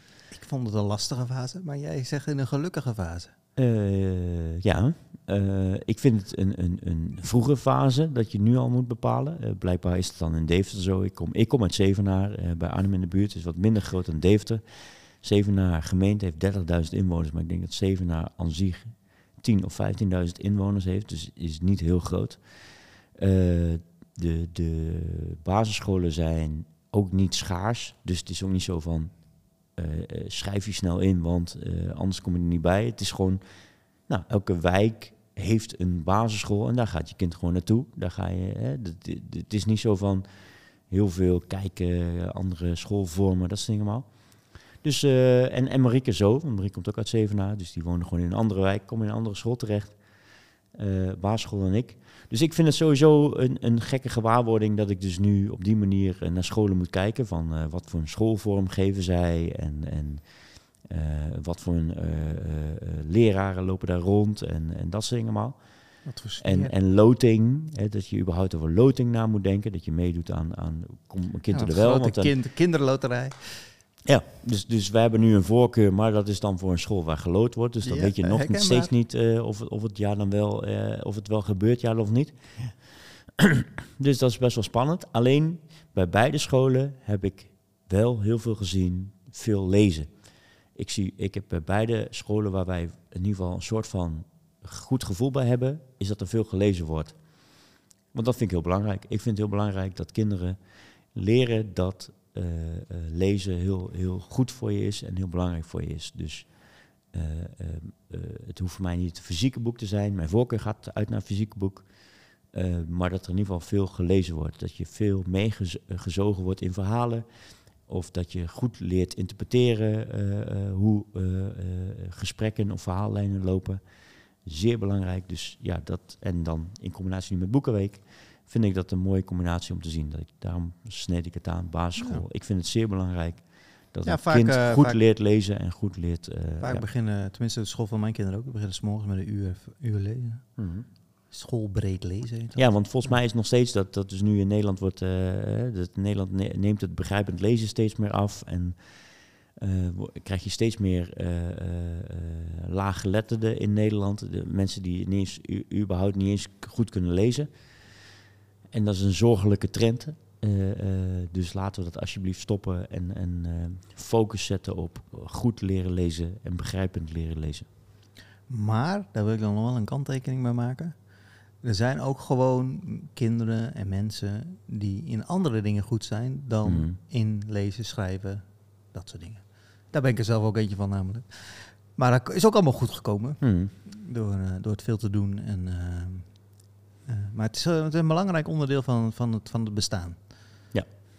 Ik vond het een lastige fase, maar jij zegt in een gelukkige fase. Eh, ja, Eh, ik vind het een, een, een vroege fase dat je nu al moet bepalen. Eh, blijkbaar is het dan in Deventer zo. Ik kom, ik kom uit Zevenaar, bij Arnhem in de buurt. Het is wat minder groot dan Deventer. Zevenaar gemeente heeft 30.000 inwoners, maar ik denk dat Zevenaar aan zich 10.000 of 15.000 inwoners heeft. Dus is niet heel groot. De, de basisscholen zijn ook niet schaars. Dus het is ook niet zo van schrijf je snel in, want eh, anders kom je er niet bij. Het is gewoon, nou, elke wijk heeft een basisschool en daar gaat je kind gewoon naartoe. Daar ga je, hè, het is niet zo van heel veel kijken, eh, andere schoolvormen, dat soort dingen allemaal. Dus, eh, en, en Marieke zo, want Marieke komt ook uit Zevenaar, dus die wonen gewoon in een andere wijk, komen in een andere school terecht. Eh basisschool dan ik. Dus ik vind het sowieso een, een gekke gewaarwording dat ik dus nu op die manier eh, naar scholen moet kijken. Van eh, wat voor een schoolvorm geven zij en, en wat voor een, leraren lopen daar rond en, en dat soort dingen allemaal. En, en loting, hè, dat je überhaupt over loting na moet denken. Dat je meedoet aan, aan kom kind er wel. Want dan, kind, kinderloterij. Ja, dus, dus wij hebben nu een voorkeur, maar dat is dan voor een school waar geloot wordt. Dus dan Ja, weet je nog herkenbaar. steeds niet eh, of, het- of het jaar dan wel, eh, of het wel gebeurt, ja of niet. dus dat is best wel spannend. Alleen bij beide scholen heb ik wel heel veel gezien, veel lezen. Ik, zie, ik heb bij beide scholen waar wij in ieder geval een soort van goed gevoel bij hebben, is dat er veel gelezen wordt. Want dat vind ik heel belangrijk. Ik vind het heel belangrijk dat kinderen leren dat eh, eh, lezen heel, heel goed voor je is en heel belangrijk voor je is. Dus eh, ehm, eh, het hoeft voor mij niet het fysieke boek te zijn. Mijn voorkeur gaat uit naar het fysieke boek. Maar dat er in ieder geval veel gelezen wordt. Dat je veel meegezogen wordt in verhalen. Of dat je goed leert interpreteren hoe gesprekken of verhaallijnen lopen. Zeer belangrijk. Dus ja, dat. En dan in combinatie met Boekenweek. Vind ik dat een mooie combinatie om te zien. Dat ik, daarom sneed ik het aan, basisschool. Ja. Ik vind het zeer belangrijk dat Ja, een vaak, kind eh, goed vaak- leert lezen en goed leert. eh, Vaak ja. beginnen, tenminste de school van mijn kinderen ook, we beginnen s'morgens met een uur, uur lezen. Mhm. Schoolbreed lezen. Ja, want volgens mij is het nog steeds dat, dat dus nu in Nederland wordt, eh, dat Nederland ne- neemt het begrijpend lezen steeds meer af en krijg je steeds meer eh, eh, laaggeletterden in Nederland, de mensen die niet eens, überhaupt niet eens goed kunnen lezen. En dat is een zorgelijke trend. Eh, eh, dus laten we dat alsjeblieft stoppen en, en eh, focus zetten op goed leren lezen en begrijpend leren lezen. Maar, daar wil ik dan nog wel een kanttekening bij maken. Er zijn ook gewoon kinderen en mensen die in andere dingen goed zijn dan Mhm. in lezen, schrijven, dat soort dingen. Daar ben ik er zelf ook eentje van namelijk. Maar dat is ook allemaal goed gekomen Hmm. door, door het veel te doen. En, maar het is, eh, het is een belangrijk onderdeel van, van, het, van het bestaan. Ja.